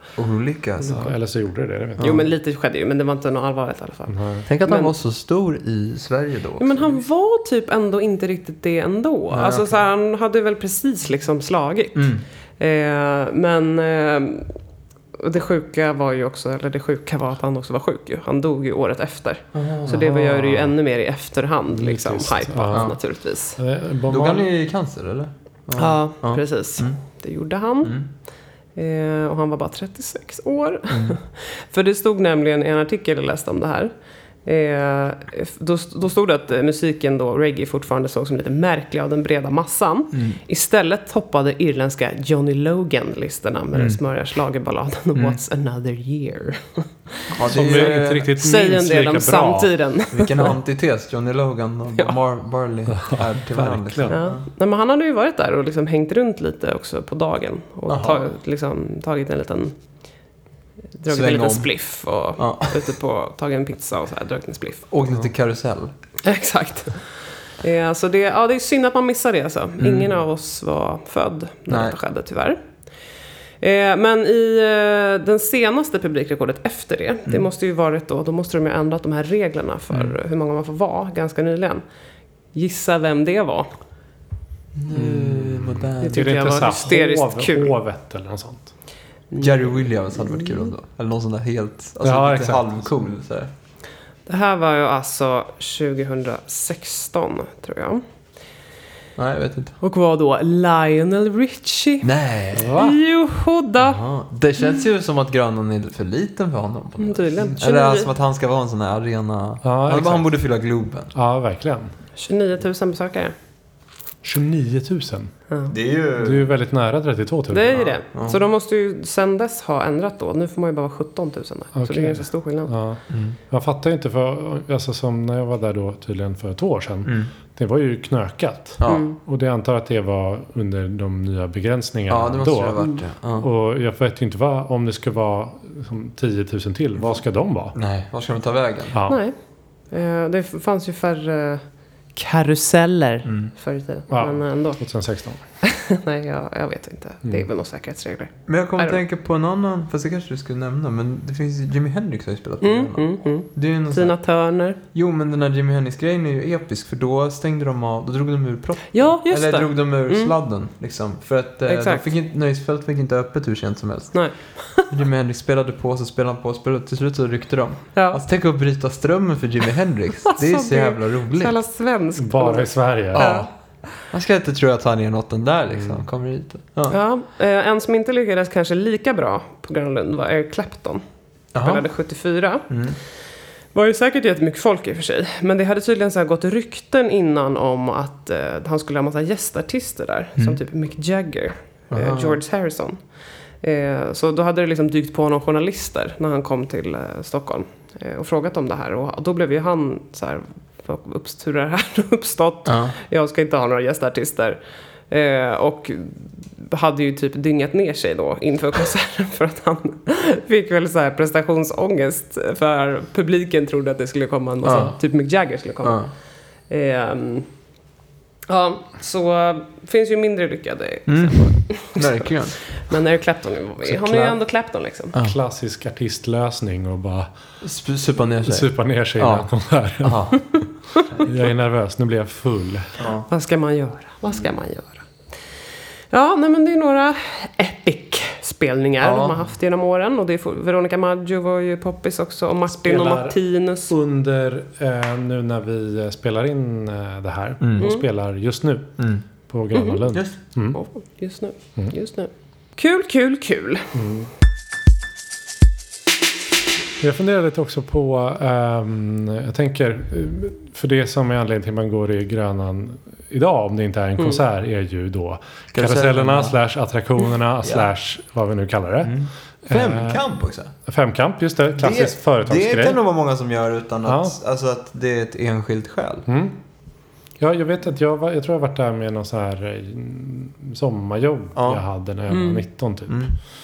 Olycka alltså. Eller så gjorde det det. Vet jag. Mm. Jo men lite skedde ju, men det var inte något allvarligt i alla fall. Nej. Tänk att han Men- var så stor i Sverige då. Ja, men han var typ ändå inte riktigt det ändå. alltså, så här, han hade väl precis liksom slagit. Mm. Eh, men eh, och det sjuka var ju också, eller det sjuka var att han också var sjuk ju. Han dog ju året efter. Så det gör det ju ännu mer i efterhand Det är liksom trist. hajpat Ja. naturligtvis. Eh, Bob Dog han Marley- i cancer eller? Ja, precis. Det gjorde han. Eh, och han var bara 36 år. För det stod nämligen i en artikel jag läste om det här. Eh, då, då stod det att eh, musiken då, reggae, fortfarande såg som lite märklig av den breda massan. Istället toppade irländska Johnny Logan listorna med den smöriga schlagerballaden What's another year. Ja, Som det vi är inte ju riktigt eh, Säger en minns del lika om bra. samtiden. vilken antites Johnny Logan och Ja. Mar Barley är till varandra. Liksom. Verkligen. Ja. Nej, men han hade ju varit där och liksom hängt runt lite också på dagen. Och Jaha. tagit, liksom, tagit en liten... Dragit Sväng en liten om. spliff och Ja. ute på, tagit en pizza och så här, dragit en spliff. Och lite karusell. Exakt. Eh, så det, ja, det är synd att man missar det. Alltså. Ingen av oss var född när Mm. Nej. det skedde tyvärr. Eh, men i eh, den senaste publikrekordet efter det, Mm. det måste ju varit då, då måste de ju ha ändrat de här reglerna för hur många man får vara ganska nyligen. Gissa vem det var? Nu, modern. tyckte jag var så här hysteriskt hov- kul. Hovet eller något sånt. Jerry Williams hade varit kul ändå. Eller någon sån där helt, alltså Ja, lite exakt. halvcool. Så här. Det här var ju alltså 2016 tror jag. Nej, jag vet inte. Och var då Lionel Richie. Nej. Va? Johodda! Jaha. Det känns ju som att Grönan är för liten för honom. På Mm, något. Tydligen. Eller 29, alltså, som att han ska vara en sån här arena... Ja, han, exakt. han borde fylla Globen. Ja, verkligen. 29 000 besökare. 29 000. Det är ju... Det är ju väldigt nära 32 000. Det är ju det. Ja. Så de måste ju sen dess ha ändrat då. Nu får man ju bara vara 17 000 där. Så det Okej. är ganska stor skillnad. Ja. Mm. Jag fattar ju inte, för, alltså, som när jag var där då tydligen för två år sedan. Det var ju knökat. Mm. Ja. Och det antar jag att det var under de nya begränsningarna ja, det måste då. det ha varit. Ja. Och jag vet ju inte vad, om det ska vara liksom, 10 000 till, vad ska de vara? Nej, var ska de ta vägen? Ja. Nej. Eh, Det fanns ju färre karuseller förr i tiden. Ja. Men ändå. 2016. Nej, jag, jag vet inte. Det är väl några säkerhetsregler. Men jag kommer I att don't tänka på en annan, fast det kanske du skulle nämna, men det finns ju- Jimi Hendrix har ju spelat på Mm, Grönan. mm, mm. Det är ju någon sån Tina Turner. Jo, men den här Jimi Hendrix-grejen är ju episk för då stängde de av, då drog de ur proppen. Ja, just Eller det. drog de ur Mm. sladden liksom. För att eh, de Exakt. fick inte, nöjesfält fick inte öppet hur sent som helst. Nej. Jimi Hendrix spelade på, så spelade han på, spelade Till slut så ryckte de. Ja. Alltså tänk att bryta strömmen för Jimi Hendrix. det är Alltså, så det- jävla roligt. Så jävla svensk. Bara i Sverige. Ja. Man ska inte tro att han är något den där liksom. Kommer hit. Ja. Ja, eh, en som inte lyckades kanske lika bra på Grönlund var Eric Clapton. Jaha. Spelade 74. Mm. Var ju säkert jättemycket folk i och för sig. Men det hade tydligen så här gått rykten innan om att eh, han skulle ha massa gästartister där. Som typ Mick Jagger, eh, Aha. George Harrison. Eh, så då hade det liksom dykt på honom journalister när han kom till eh, Stockholm. Eh, och frågat om det här. Och då blev ju han så här, "Vad upps- hur har det här uppstått? Ja. Jag ska inte ha några gästartister. Eh, och hade ju typ dyngat ner sig då inför konserten för att han fick väl så här prestationsångest för publiken trodde att det skulle komma en massa, Ja. typ Mick Jagger skulle komma. Ja. Ja, ja så eh, finns ju mindre lyckade. Mm. Verkligen. Men Eric Clapton, är- han är ju Såklart. ändå Clapton liksom. Klassisk artistlösning och bara Sp- Supa ner sig. supa ner sig Ja. innan konserten. Aha. Jag är nervös, nu blir jag full. Vad ska man göra? Vad ska man göra? Ja, nej men det är några epic-spelningar Ja. de har haft genom åren. Och det är, for- Veronica Maggio var ju poppis också. Och Martin och Spelar- Martinus. Under eh, nu när vi eh, spelar in eh, det här och spelar just nu Mm. på Gröna Lund. Just. Oh, just nu. Mm. Just nu. Kul, kul, kul. Jag funderar lite också på, ehm, jag tänker, eh, för det som är anledningen till man går i Grönan idag om det inte är en Mm. konsert är ju då karusellerna, Karusellerna. slash attraktionerna, slash vad vi nu kallar Mm. det. Eh, Femkamp också. Femkamp, just det. Klassisk företagsgrej. Det kan nog vara många som gör utan Ja. att, alltså att det är ett enskilt skäl. Mm. Ja, jag vet att jag, var, jag tror jag varit där med någon så här eh, sommarjobb Ja. jag hade när jag var 19 typ. Mm.